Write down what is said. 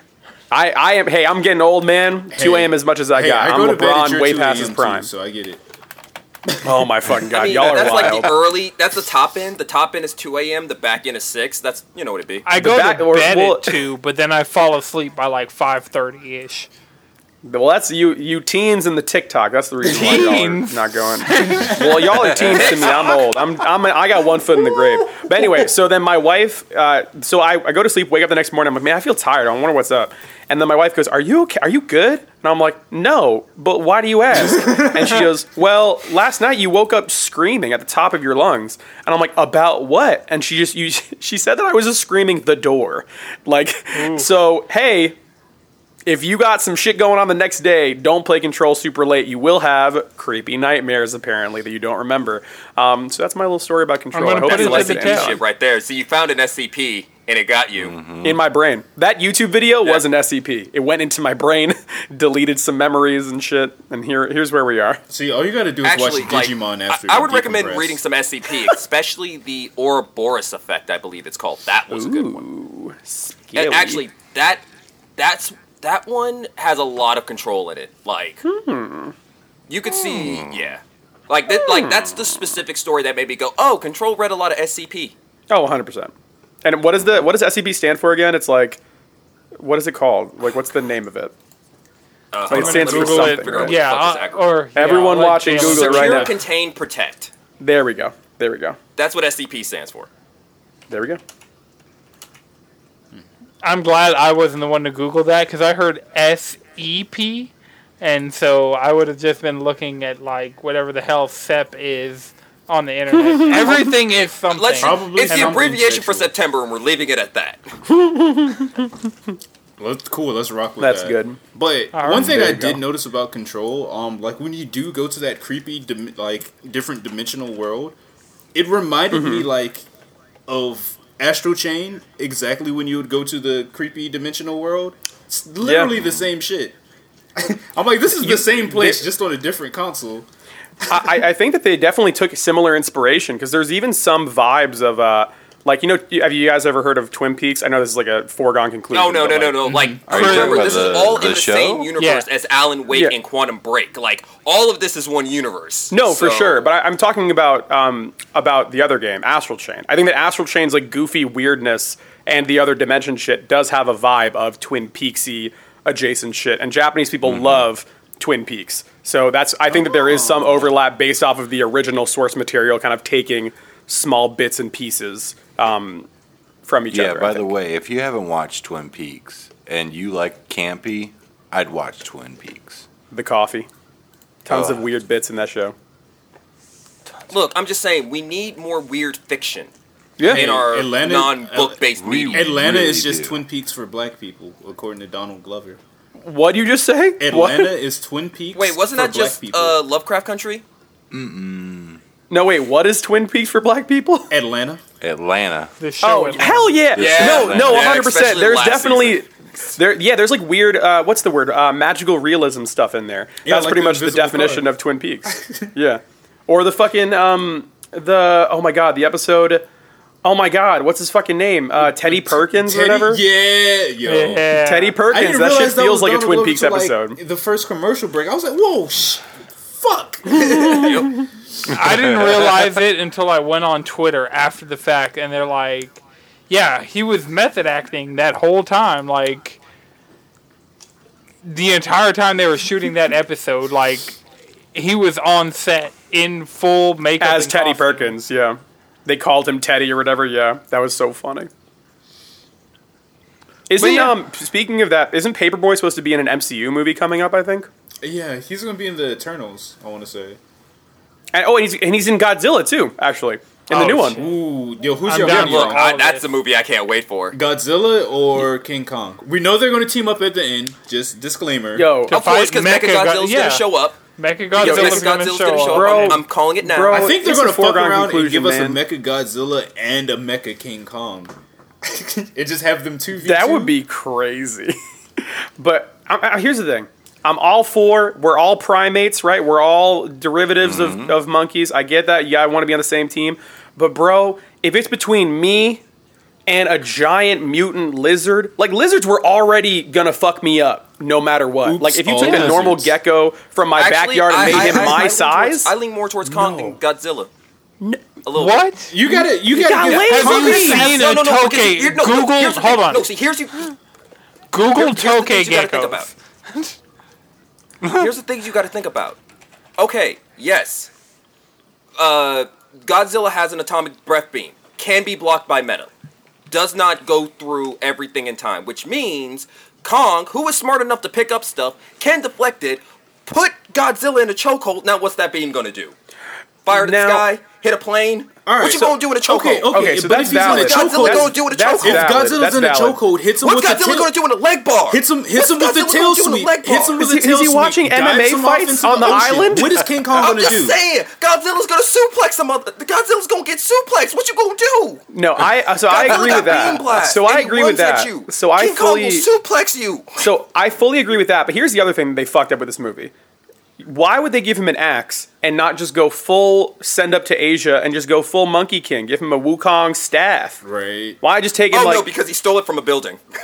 I, I am. Hey, I'm getting old, man. Two Hey. a.m. as much as I Hey, got. I I'm go to bed at LeBron, way past his a.m. too, prime. so I get it. Oh my fucking god, I mean, y'all are that's wild. like the early. That's the top end. The top end is 2 a.m. The back end is six. That's you know what it be. I The go back- to or- bed well- at 2, but then I fall asleep by like 5.30 ish. Well, that's you, you teens and the TikTok. That's the reason why y'all are not going. well, y'all are teens to me. I'm old. I'm, I'm I got one foot in the grave. But anyway, so then my wife, uh, so I, I go to sleep, wake up the next morning. I'm like, man, I feel tired. I wonder what's up. And then my wife goes, "Are you okay? Are you good?" And I'm like, "No, but why do you ask?" and she goes, "Well, last night you woke up screaming at the top of your lungs." And I'm like, "About what?" And she just you, she said that I was just screaming the door, like, so hey, if you got some shit going on the next day, don't play Control super late. You will have creepy nightmares apparently that you don't remember. Um, so that's my little story about Control. gonna I hope put you it like to it. the SCP test. shit right there. So you found an SCP and it got you. in my brain. That YouTube video Yeah. was an SCP. It went into my brain, deleted some memories and shit, and here here's where we are. See, all you gotta do is Actually, watch like, Digimon I- after. I, you would recommend decompress. reading some SCP, especially the Ouroboros effect. I believe it's called. That was a good one. Ooh, And scary. actually, that that's that one has a lot of control in it. Like, Hmm. you could see, yeah, like that. Like that's the specific story that made me go, "Oh, Control read a lot of SCP." oh, 100 percent. And what is the what does SCP stand for again? It's like, what is it called? Like, what's the name of it? Uh, So it stands for figure something, what right? Yeah, uh, or yeah, Everyone like watching, Jalen Google it said. right Secure, now. contain, protect. There we go. There we go. That's what SCP stands for. There we go. I'm glad I wasn't the one to Google that because I heard SEP, and so I would have just been looking at like whatever the hell SEP is on the internet. Everything is something. Let's. Probably it's the abbreviation for. September, and we're leaving it at that. Let's cool. Let's rock with that. That's that. good. But All right, one thing I you go. did notice about Control, um, like when you do go to that creepy, dim- like different dimensional world, it reminded me Mm-hmm. like of Astral Chain. Exactly when you would go to the creepy dimensional world, it's literally the same shit. I'm like, this is the same place, just on a different console. I, I think that they definitely took similar inspiration because there's even some vibes of uh, like you know have you guys ever heard of Twin Peaks? I know this is like a foregone conclusion. No, no, but, no, no, like, no. Like, Are you remember, this the- is all the in the show? same universe Yeah. as Alan Wake Yeah. and Quantum Break. Like, all of this is one universe. No, for sure. But I, I'm talking about um, about the other game, Astral Chain. I think that Astral Chain's like goofy weirdness and the other dimension shit does have a vibe of Twin Peaksy adjacent shit, and Japanese people Mm-hmm. love Twin Peaks. So that's I think that there is some overlap based off of the original source material, kind of taking small bits and pieces um, from each Yeah, other. Yeah. by the way, if you haven't watched Twin Peaks and you like campy, I'd watch Twin Peaks. the coffee, tons Oh. of weird bits in that show. Look, I'm just saying, we need more weird fiction Yeah, in our Atlanta- non-book based we- media. Atlanta really is just do. Twin Peaks for black people, according to Donald Glover. what do you just say? Atlanta is Twin Peaks. Wait, wasn't for that black just people. uh, Lovecraft Country? No, wait. What is Twin Peaks for black people? Atlanta? Atlanta. the show. Oh Atlanta. hell yeah! Yeah. no, no, hundred percent. especially There's last definitely there. Yeah, there's like weird. Uh, what's the word? Uh, magical realism stuff in there. Yeah, That's like pretty the much the definition car. of Twin Peaks. yeah, or the fucking um the oh my god the episode. Oh my god, what's his fucking name? Uh, Teddy Perkins or Teddy, whatever. yeah, yo. Yeah. Teddy Perkins. That shit that feels like a Twin Peaks till, like, episode. the first commercial break, I was like, whoa, sh- fuck. I didn't realize it until I went on Twitter after the fact, and they're like, "Yeah, he was method acting that whole time. Like the entire time they were shooting that episode, like he was on set in full makeup As and Teddy costume. Perkins, yeah. They called him Teddy or whatever. Yeah, that was so funny. Isn't yeah. um speaking of that, isn't Paper Boi supposed to be in an MCU movie coming up? I think. yeah, he's gonna be in the Eternals. I want to say. And, oh, and he's and he's in Godzilla too, actually, in the Oh, new one. shit. Ooh, yo, who's I'm your down Look, I, that's the movie I can't wait for. Godzilla or King Kong? We know they're gonna team up at the end. Just disclaimer. Yo, To Of course, because Mecha Mechagodzilla's Go- yeah. gonna show up. Mechagodzilla's Yo, going to Mechagodzilla's show gonna show up. up. Bro. I'm, I'm calling it now. Bro. I think they're gonna fuck around and conclusion, give us a Mecha Godzilla and a Mecha King Kong. and just have them two. v That would be crazy. but I, I, here's the thing. I'm all for. We're all primates, right? We're all derivatives of, mm-hmm. of monkeys. I get that. Yeah, I want to be on the same team. But bro, if it's between me and a giant mutant lizard, like lizards were already gonna fuck me up no matter what. Oops, like if you all took a normal gecko from my Actually, backyard and I- made I- him I- I my lean towards- size, I lean more towards Kong than Godzilla. A little What? You gotta, you gotta got get. Have you seen No, a no, no, toke? no, no, Google, hold on. No, see, here's you. Google here's the toke things you gotta think geckos. Here's the things you got to think about. Okay, yes. Uh, Godzilla has an atomic breath beam. Can be blocked by metal. Does not go through everything in time, which means Kong, who is smart enough to pick up stuff, can deflect it, put Godzilla in a chokehold. Now, what's that beam gonna do? Fire to Now- the sky? Hit a plane? All right, what you so- gonna do in a chokehold? Okay, okay, Okay, so but that's if he's valid. in a Godzilla chokehold, gonna do in a that's chokehold? if. Godzilla's in a valid. chokehold, hits him What's with the Godzilla tail. gonna do in a leg bar? Hits him, hits What's him with the tail gonna do in a sweep. Hits him with the he- tail is he watching MMA fights on the island? What is King Kong gonna do? I'm just saying, Godzilla's gonna suplex him. Other, Godzilla's gonna get suplexed. What you gonna do? no, I uh, so I agree with that. So I agree with that. So I fully suplex you. So I fully agree with that, but here's the other thing that they fucked up with this movie. Why would they give him an axe and not just go full send up to Asia and just go full Monkey King? Give him a Wukong staff. Right. Why just take him Oh like? no, because he stole it from a building.